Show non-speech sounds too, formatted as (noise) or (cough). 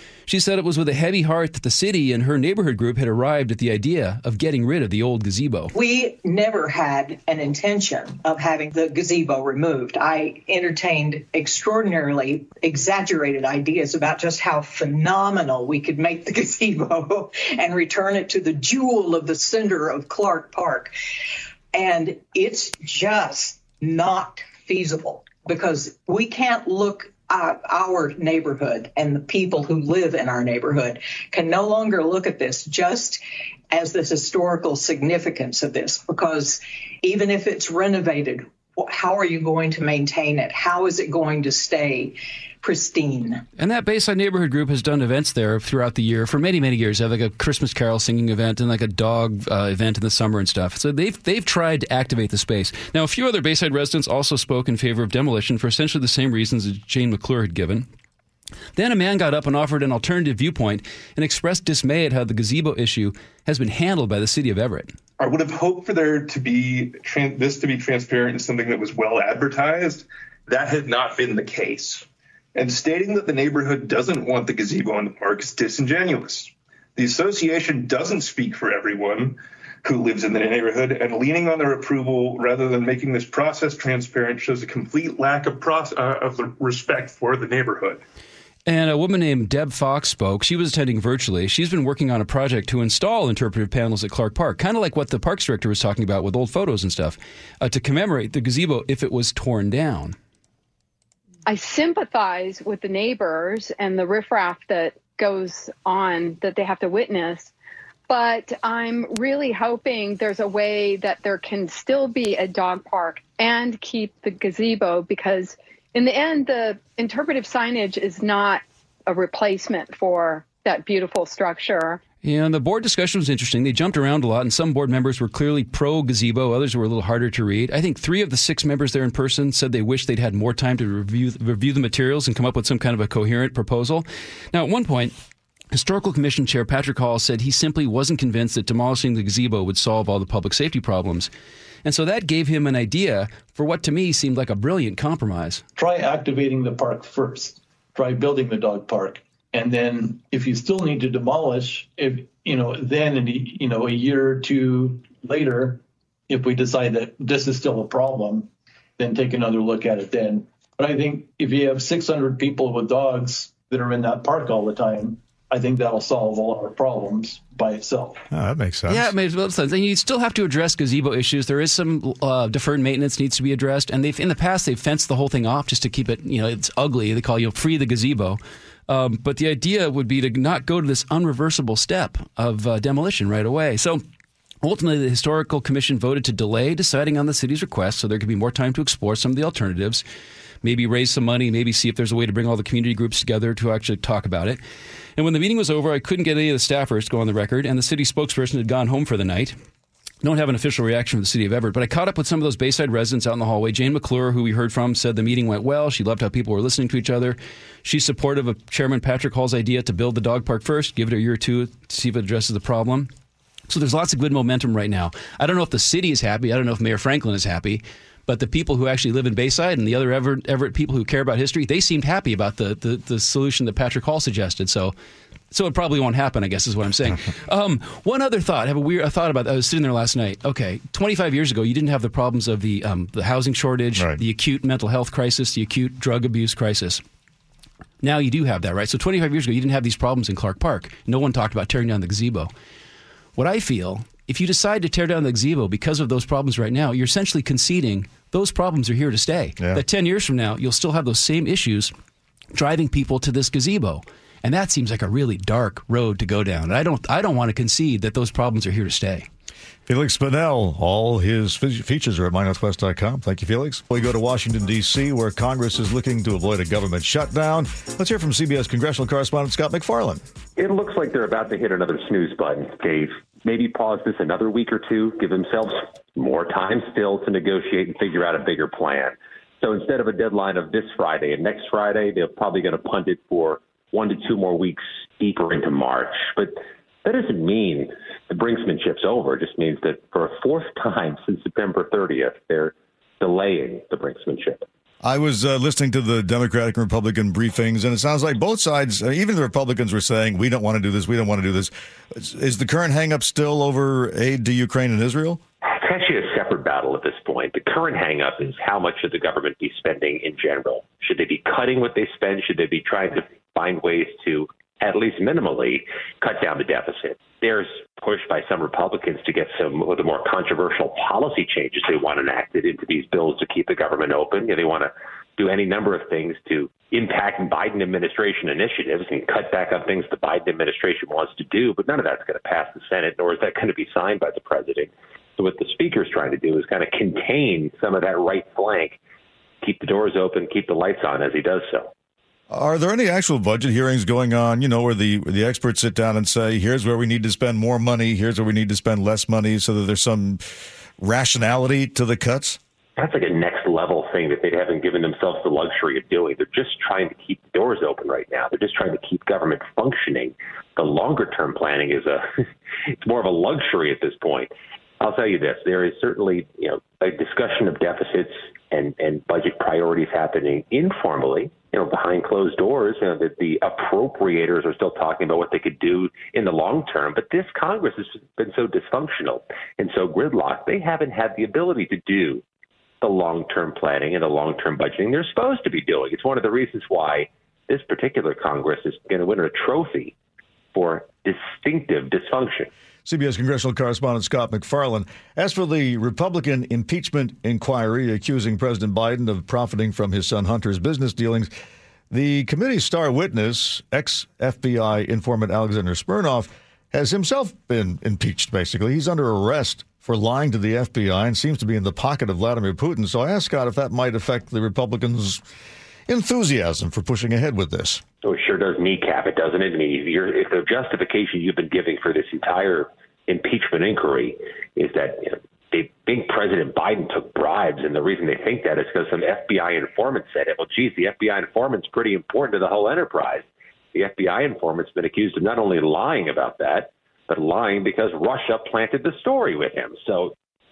She said it was with a heavy heart that the city and her neighborhood group had arrived at the idea of getting rid of the old gazebo. We never had an intention of having the gazebo removed. I entertained extraordinarily exaggerated ideas about just how phenomenal we could make the (laughs) gazebo and return it to the jewel of the center of Clark Park. And it's just not feasible because we can't look at our neighborhood and the people who live in our neighborhood can no longer look at this just as the historical significance of this because even if it's renovated how are you going to maintain it? How is it going to stay pristine And that Bayside Neighborhood Group has done events there throughout the year for many, many years. They have like a Christmas carol singing event and like a dog uh, event in the summer and stuff. So they've they've tried to activate the space. Now, a few other Bayside residents also spoke in favor of demolition for essentially the same reasons that Jane McClure had given. Then a man got up and offered an alternative viewpoint and expressed dismay at how the gazebo issue has been handled by the city of Everett. I would have hoped for there to be tran- this to be transparent and something that was well advertised. That had not been the case. And stating that the neighborhood doesn't want the gazebo in the park is disingenuous. The association doesn't speak for everyone who lives in the neighborhood, and leaning on their approval rather than making this process transparent shows a complete lack of, uh, of respect for the neighborhood. And a woman named Deb Fox spoke. She was attending virtually. She's been working on a project to install interpretive panels at Clark Park, kind of like what the parks director was talking about with old photos and stuff, uh, to commemorate the gazebo if it was torn down. I sympathize with the neighbors and the riffraff that goes on that they have to witness. but I'm really hoping there's a way that there can still be a dog park and keep the gazebo because, in the end, the interpretive signage is not a replacement for that beautiful structure. And the board discussion was interesting. They jumped around a lot, and some board members were clearly pro gazebo. Others were a little harder to read. I think three of the six members there in person said they wished they'd had more time to review review the materials and come up with some kind of a coherent proposal. Now, at one point, Historical Commission Chair Patrick Hall said he simply wasn't convinced that demolishing the gazebo would solve all the public safety problems. And so that gave him an idea for what to me seemed like a brilliant compromise. Try activating the park first. Try building the dog park and then if you still need to demolish if you know then in you know a year or two later if we decide that this is still a problem then take another look at it then but i think if you have 600 people with dogs that are in that park all the time I think that'll solve all our problems by itself. Oh, that makes sense. Yeah, it makes a lot of sense. And you still have to address gazebo issues. There is some uh, deferred maintenance needs to be addressed, and they've in the past they've fenced the whole thing off just to keep it. You know, it's ugly. They call you know, free the gazebo. Um, but the idea would be to not go to this unreversible step of uh, demolition right away. So Ultimately, the Historical Commission voted to delay deciding on the city's request so there could be more time to explore some of the alternatives, maybe raise some money, maybe see if there's a way to bring all the community groups together to actually talk about it. And when the meeting was over, I couldn't get any of the staffers to go on the record, and the city spokesperson had gone home for the night don't have an official reaction from the city of Everett, but I caught up with some of those Bayside residents out in the hallway. Jane McClure, who we heard from, said the meeting went well. She loved how people were listening to each other. She's supportive of Chairman Patrick Hall's idea to build the dog park first, give it a year or two to see if it addresses the problem. So there's lots of good momentum right now. I don't know if the city is happy. I don't know if Mayor Franklin is happy. But the people who actually live in Bayside and the other Everett, Everett people who care about history, they seemed happy about the, the, the solution that Patrick Hall suggested. So so it probably won't happen. I guess is what I'm saying. (laughs) um, one other thought. I have a weird a thought about. That. I was sitting there last night. Okay, 25 years ago, you didn't have the problems of the um, the housing shortage, right. the acute mental health crisis, the acute drug abuse crisis. Now you do have that, right? So 25 years ago, you didn't have these problems in Clark Park. No one talked about tearing down the gazebo. What I feel, if you decide to tear down the gazebo because of those problems right now, you're essentially conceding those problems are here to stay. Yeah. That 10 years from now, you'll still have those same issues driving people to this gazebo. And that seems like a really dark road to go down. And I don't, I don't want to concede that those problems are here to stay. Feliks Banel, all his features are at mynorthwest.com. Thank you, Feliks. We go to Washington, D.C., where Congress is looking to avoid a government shutdown. Let's hear from CBS congressional correspondent Scott MacFarlane. It looks like they're about to hit another snooze button, Dave. Maybe pause this another week or two, give themselves more time still to negotiate and figure out a bigger plan. So instead of a deadline of this Friday and next Friday, they're probably going to punt it for one to two more weeks deeper into March. But that doesn't mean the brinksmanship's over. It just means that for a fourth (laughs) time since September 30th, they're delaying the brinksmanship. I was uh, listening to the Democratic and Republican briefings, and it sounds like both sides, uh, even the Republicans, were saying, we don't want to do this, we don't want to do this. Is, is the current hangup still over aid to Ukraine and Israel? It's actually a separate battle at this point. The current hangup is how much should the government be spending in general? Should they be cutting what they spend? Should they be trying to find ways to at least minimally cut down the deficit. There's push by some Republicans to get some of the more controversial policy changes they want enacted into these bills to keep the government open. You know, they want to do any number of things to impact Biden administration initiatives and cut back on things the Biden administration wants to do, but none of that's going to pass the Senate, nor is that going to be signed by the president. So what the speaker's trying to do is kind of contain some of that right flank, keep the doors open, keep the lights on as he does so. Are there any actual budget hearings going on, you know, where the where the experts sit down and say, here's where we need to spend more money, here's where we need to spend less money, so that there's some rationality to the cuts? That's like a next level thing that they haven't given themselves the luxury of doing. They're just trying to keep the doors open right now. They're just trying to keep government functioning. The longer term planning is a (laughs) it's more of a luxury at this point. I'll tell you this: there is certainly you know a discussion of deficits and and budget priorities happening informally you know, behind closed doors, you know, that the appropriators are still talking about what they could do in the long term. But this Congress has been so dysfunctional and so gridlocked, they haven't had the ability to do the long term planning and the long term budgeting they're supposed to be doing. It's one of the reasons why this particular Congress is going to win a trophy for distinctive dysfunction. CBS congressional correspondent Scott MacFarlane. As for the Republican impeachment inquiry accusing President Biden of profiting from his son Hunter's business dealings, the committee's star witness, ex FBI informant Alexander Smirnov, has himself been impeached, basically. He's under arrest for lying to the FBI and seems to be in the pocket of Vladimir Putin. So I asked Scott if that might affect the Republicans' enthusiasm for pushing ahead with this. So it sure does kneecap it, doesn't it? I mean, if the justification you've been giving for this entire impeachment inquiry is that you know, they think President Biden took bribes, and the reason they think that is because some FBI informant said it. Well, geez, the FBI informant's pretty important to the whole enterprise. The FBI informant's been accused of not only lying about that, but lying because Russia planted the story with him. So,